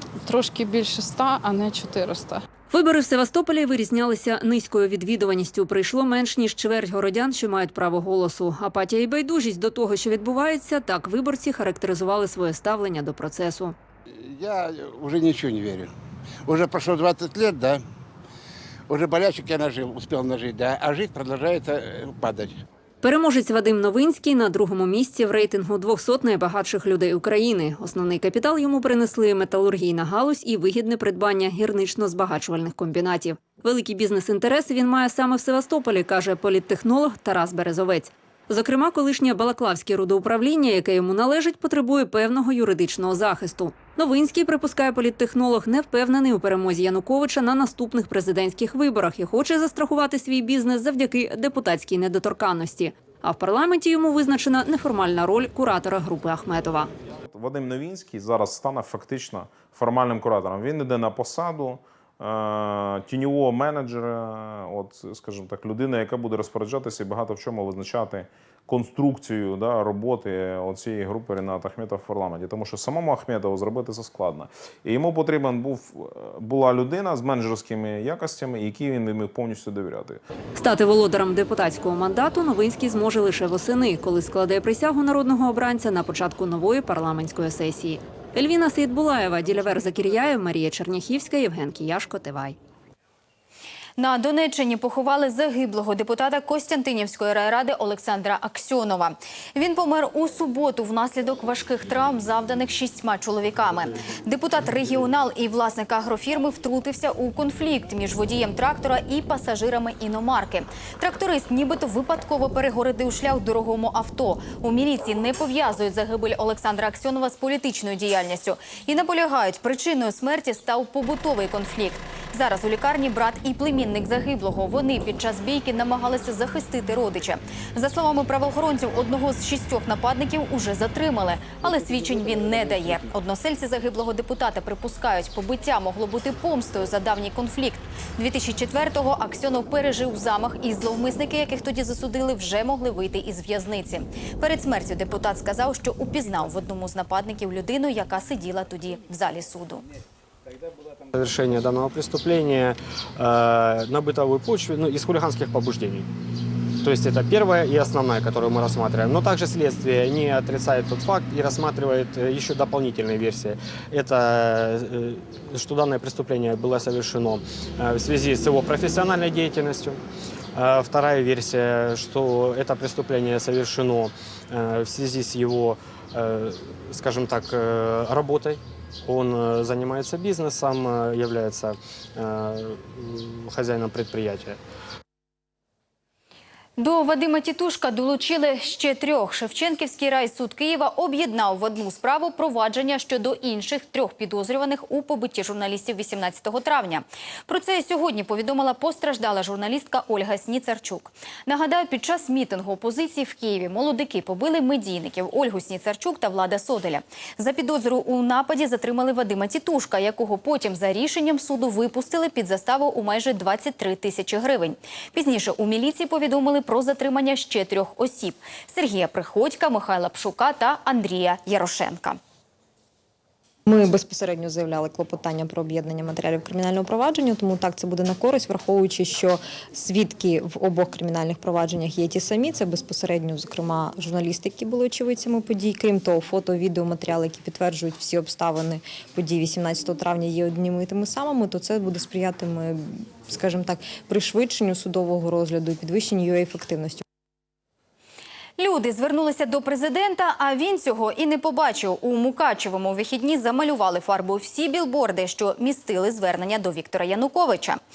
трошки більше 100, а не 400. Вибори в Севастополі вирізнялися низькою відвідуваністю. Прийшло менш ніж чверть городян, що мають право голосу. Апатія і байдужість до того, що відбувається, так виборці характеризували своє ставлення до процесу. Я уже ничего не верю. Уже прошло 20 лет, да? Уже болячек я нажил, успел нажить, да? А жизнь продолжает э, падать. Переможець Вадим Новинський на другому місці в рейтингу 200 найбагатших людей України. Основний капітал йому принесли металургійна галузь і вигідне придбання гірнично-збагачувальних комбінатів. Великі бізнес-інтереси він має саме в Севастополі, каже політтехнолог Тарас Березовець. Зокрема, колишнє Балаклавське рудоуправління, яке йому належить, потребує певного юридичного захисту. Новинський, припускає політтехнолог, не впевнений у перемозі Януковича на наступних президентських виборах і хоче застрахувати свій бізнес завдяки депутатській недоторканності. А в парламенті йому визначена неформальна роль куратора групи Ахметова. Вадим Новінський зараз стане фактично формальним куратором. Він йде на посаду тіньового менеджера, от, скажімо так, людина, яка буде розпоряджатися і багато в чому визначати конструкцію да, роботи цієї групи Рената Ахметова в парламенті. Тому що самому Ахметову зробити це складно. І йому потрібен був е, була людина з менеджерськими якостями, якій він міг повністю довіряти. Стати володарем депутатського мандату Новинський зможе лише восени, коли складе присягу народного обранця на початку нової парламентської сесії. Ельвіна Сейдбулаєва, Ділявер Закіряєв, Марія Черняхівська, Євген Кіяшко, Тивай. На Донеччині поховали загиблого депутата Костянтинівської райради Олександра Аксьонова. Він помер у суботу внаслідок важких травм, завданих шістьма чоловіками. Депутат регіонал і власник агрофірми втрутився у конфлікт між водієм трактора і пасажирами іномарки. Тракторист нібито випадково перегородив шлях дорогому авто. У міліції не пов'язують загибель Олександра Аксьонова з політичною діяльністю і наполягають, причиною смерті став побутовий конфлікт. Зараз у лікарні брат і племінник загиблого. Вони під час бійки намагалися захистити родича. За словами правоохоронців, одного з шістьох нападників уже затримали, але свідчень він не дає. Односельці загиблого депутата припускають, побиття могло бути помстою за давній конфлікт. 2004-го Аксьонов пережив замах, і зловмисники, яких тоді засудили, вже могли вийти із в'язниці. Перед смертю депутат сказав, що упізнав в одному з нападників людину, яка сиділа тоді в залі суду. Совершение данного преступления э, на бытовой почве, ну, из хулиганских побуждений. То есть это первая и основная, которую мы рассматриваем. Но также следствие не отрицает тот факт и рассматривает э, еще дополнительные версии. Это э, что данное преступление было совершено э, в связи с его профессиональной деятельностью. Вторая версия, что это преступление совершено в связи с его, скажем так, работой. Он э, занимается бизнесом, э, является э, хозяином предприятия. До Вадима Тітушка долучили ще трьох. Шевченківський райсуд Києва об'єднав в одну справу провадження щодо інших трьох підозрюваних у побитті журналістів 18 травня. Про це сьогодні повідомила постраждала журналістка Ольга Сніцарчук. Нагадаю, під час мітингу опозиції в Києві молодики побили медійників Ольгу Сніцарчук та Влада Соделя. За підозру у нападі затримали Вадима Тітушка, якого потім за рішенням суду випустили під заставу у майже 23 тисячі гривень. Пізніше у міліції повідомили про затримання ще трьох осіб: Сергія Приходька, Михайла Пшука та Андрія Ярошенка. Ми безпосередньо заявляли клопотання про об'єднання матеріалів кримінального провадження, тому так це буде на користь, враховуючи, що свідки в обох кримінальних провадженнях є ті самі. Це безпосередньо, зокрема, журналісти, які були очевидцями подій. Крім того, фото, відеоматеріали, які підтверджують всі обставини подій 18 травня, є одніми і тими самими. То це буде сприятиме, скажімо так, пришвидшенню судового розгляду і підвищенню його ефективності. Люди звернулися до президента, а він цього і не побачив. У Мукачевому вихідні замалювали фарбою всі білборди, що містили звернення до Віктора Януковича.